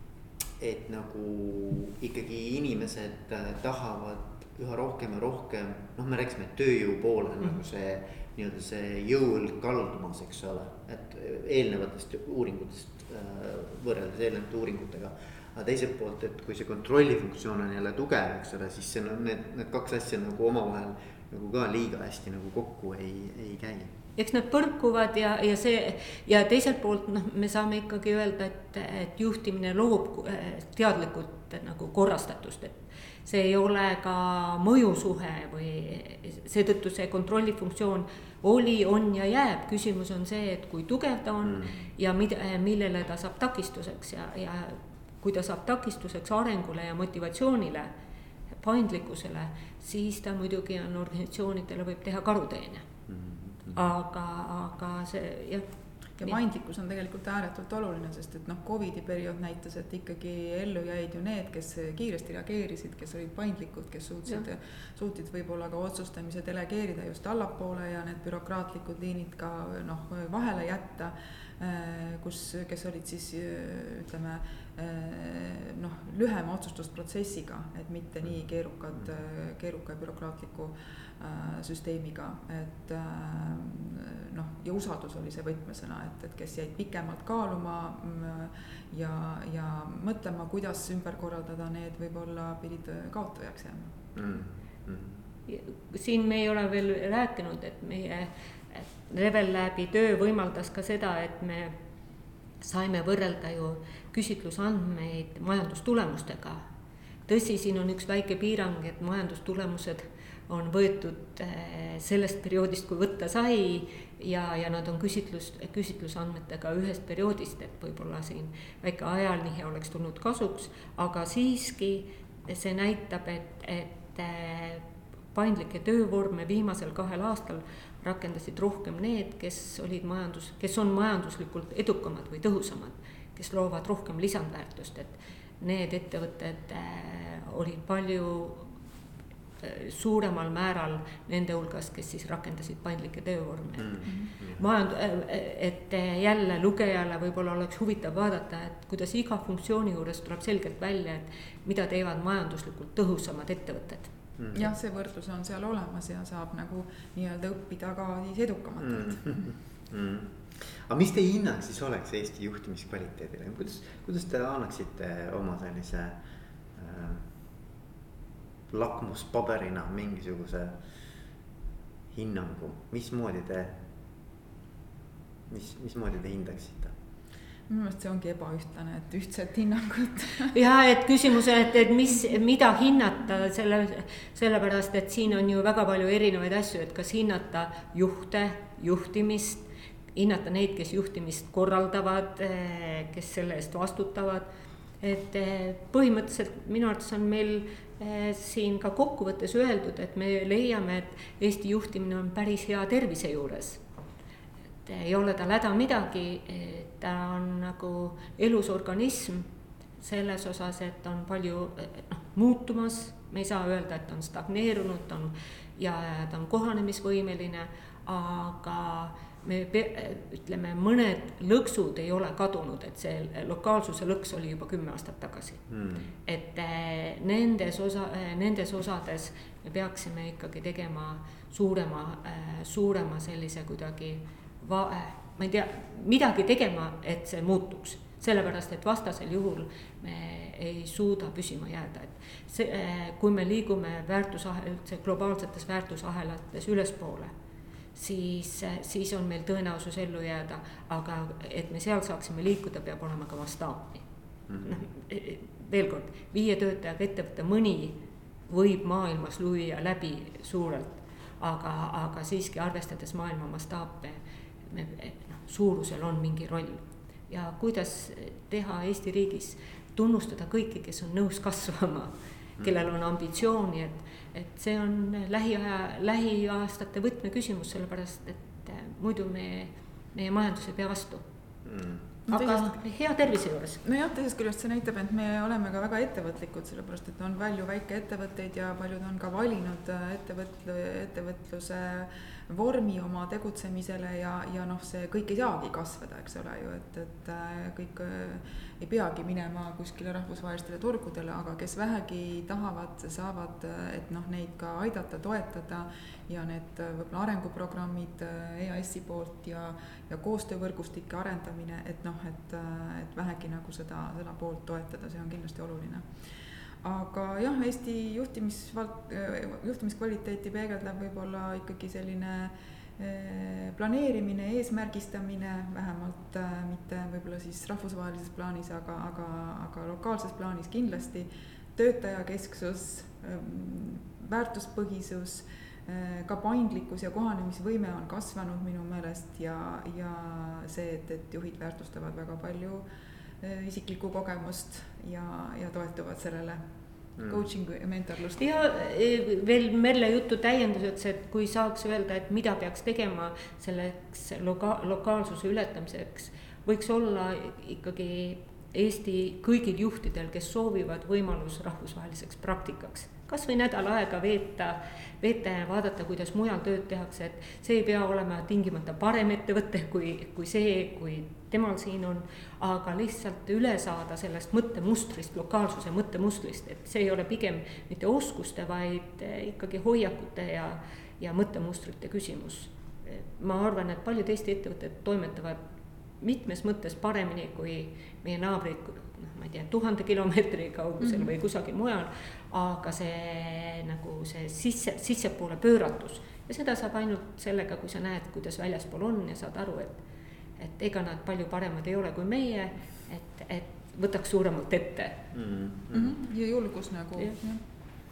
et nagu ikkagi inimesed äh, tahavad üha rohkem ja rohkem, noh, me rääkisime tööjõu poole mm -hmm. nagu see nii-öelda see jõuõlg kaldumas, eks ole, et eelnevatest uuringutest äh, võrreldes eelnevate uuringutega. aga teiselt poolt, et kui see kontrollifunktsioon on jälle tugev, eks ole, siis see on need, need kaks asja nagu omavahel nagu ka liiga hästi nagu kokku ei, ei käi eks nad põrkuvad ja, ja see ja teiselt poolt noh, me saame ikkagi öelda, et, et juhtimine loob äh, teadlikult nagu korrastatust, et see ei ole ka mõjusuhe või seetõttu see kontrollifunktsioon oli, on ja jääb, küsimus on see, et kui tugev ta on mm. ja mida, millele ta saab takistuseks ja, ja kui ta saab takistuseks arengule ja motivatsioonile, paindlikkusele, siis ta muidugi on organisatsioonidele võib teha karuteene mm. -hmm. aga, aga see jah ja paindlikkus on tegelikult ääretult oluline, sest et noh, Covidi periood näitas, et ikkagi ellu jäid ju need, kes kiiresti reageerisid, kes olid paindlikud, kes suutsid, suutsid võib-olla ka otsustamise delegeerida just allapoole ja need bürokraatlikud liinid ka noh, vahele jätta. Äh, kus, kes olid siis ütleme äh, noh, lühema otsustusprotsessiga, et mitte nii keerukad, keeruka ja bürokraatliku Äh, süsteemiga, et äh, noh, ja usaldus oli see võtmesõna, et, et kes jäid pikemalt kaaluma mm, ja, ja mõtlema, kuidas ümber korraldada, need võib-olla pidid kaotajaks jääma mm. -hmm. siin me ei ole veel rääkinud, et meie Level Labi töö võimaldas ka seda, et me saime võrrelda ju küsitlusandmeid majandustulemustega. tõsi, siin on üks väike piirang, et majandustulemused on võetud eh, sellest perioodist, kui võtta sai ja, ja nad on küsitlus, küsitlusandmetega ühest perioodist, et võib-olla siin väike ajanihe oleks tulnud kasuks, aga siiski see näitab, et, et eh, paindlikke töövorme viimasel kahel aastal rakendasid rohkem need, kes olid majandus, kes on majanduslikult edukamad või tõhusamad, kes loovad rohkem lisandväärtust, et need ettevõtted eh, olid palju suuremal määral nende hulgas, kes siis rakendasid paindlikke töövorme mm. -hmm. majand-, et jälle lugejale võib-olla oleks huvitav vaadata, et kuidas iga funktsiooni juures tuleb selgelt välja, et mida teevad majanduslikult tõhusamad ettevõtted mm -hmm. jah, see võrdlus on seal olemas ja saab nagu nii-öelda õppida ka siis edukamatelt mm. -hmm. aga mis teie hinnang siis oleks Eesti juhtimiskvaliteedile, kuidas, kuidas te annaksite oma sellise äh, lakmuspaberina mingisuguse hinnangu, mismoodi te, mis, mismoodi te hindaksite? minu meelest see ongi ebaühtlane, et ühtset hinnangut ja et küsimus, et, et mis, mida hinnata selle, sellepärast et siin on ju väga palju erinevaid asju, et kas hinnata juhte, juhtimist, hinnata neid, kes juhtimist korraldavad, kes selle eest vastutavad. et põhimõtteliselt minu arvates on meil Eh, siin ka kokkuvõttes öeldud, et me leiame, et Eesti juhtimine on päris hea tervise juures. et ei ole tal häda midagi, ta on nagu elus organism selles osas, et on palju noh, muutumas, me ei saa öelda, et on stagneerunud, ta on ja ta on kohanemisvõimeline, aga me ütleme, mõned lõksud ei ole kadunud, et see lokaalsuse lõks oli juba kümme aastat tagasi. Mm.. et eh, nendes osa, eh, nendes osades me peaksime ikkagi tegema suurema, eh, suurema sellise kuidagi va-, ma ei tea, midagi tegema, et see muutuks. sellepärast, et vastasel juhul me ei suuda püsima jääda, et see, kui me liigume väärtusahel, globaalsetes väärtusahelates ülespoole siis, siis on meil tõenäosus ellu jääda, aga et me seal saaksime liikuda, peab olema ka mastaapi mm -hmm.. noh, veel kord, viie töötajaga ettevõte, mõni võib maailmas lüüa läbi suurelt, aga, aga siiski arvestades maailma mastaape, me noh, suurusel on mingi roll. ja kuidas teha Eesti riigis, tunnustada kõiki, kes on nõus kasvama, kellel on ambitsiooni, et et see on lähiaja, lähiaastate võtmeküsimus, sellepärast et äh, muidu me, meie majandus ei pea vastu mm aga teisest... hea tervise juures. nojah, teisest küljest see näitab, et me oleme ka väga ettevõtlikud, sellepärast et on palju väikeettevõtteid ja paljud on ka valinud äh, ettevõt-, ettevõtluse vormi oma tegutsemisele ja, ja noh, see kõik ei saagi kasvada, eks ole ju, et, et äh, kõik ei peagi minema kuskile rahvusvahelistele turgudele, aga kes vähegi tahavad, saavad, et noh, neid ka aidata, toetada ja need võib-olla arenguprogrammid EAS-i poolt ja, ja koostöövõrgustike arendamine, et noh, et, et vähegi nagu seda, seda poolt toetada, see on kindlasti oluline aga jah, Eesti juhtimisvald-, juhtimiskvaliteeti peegeldab võib-olla ikkagi selline Äh, planeerimine, eesmärgistamine, vähemalt äh, mitte võib-olla siis rahvusvahelises plaanis, aga, aga, aga lokaalses plaanis kindlasti. töötajakesksus, ähm, väärtuspõhisus, ka paindlikkus ja kohanemisvõime on kasvanud minu meelest ja, ja see, et, et juhid väärtustavad väga palju äh, isiklikku kogemust ja, ja toetuvad sellele mm. coaching'u ja mentorlust. ja e, veel Merle jutu täienduseks, et kui saaks öelda, et mida peaks tegema selleks loka-, lokaalsuse ületamiseks, võiks olla ikkagi Eesti kõigil juhtidel, kes soovivad võimalus rahvusvaheliseks praktikaks. kasvõi nädal aega veeta, veeta ja vaadata, kuidas mujal tööd tehakse, et see ei pea olema tingimata parem ettevõte kui, kui see, kui temal siin on. aga lihtsalt üle saada sellest mõttemustrist, lokaalsuse mõttemustrist, et see ei ole pigem mitte oskuste, vaid ikkagi hoiakute ja, ja mõttemustrite küsimus. ma arvan, et paljud Eesti ettevõtted toimetavad mitmes mõttes paremini kui meie naabrid, noh, ma ei tea, tuhande kilomeetri kaugusel mm -hmm. või kusagil mujal. aga see nagu see sisse, sissepoole pööratus ja seda saab ainult sellega, kui sa näed, kuidas väljaspool on ja saad aru, et, et ega nad palju paremad ei ole kui meie, et, et võtaks suuremalt ette mm. -hmm. ja julgus nagu.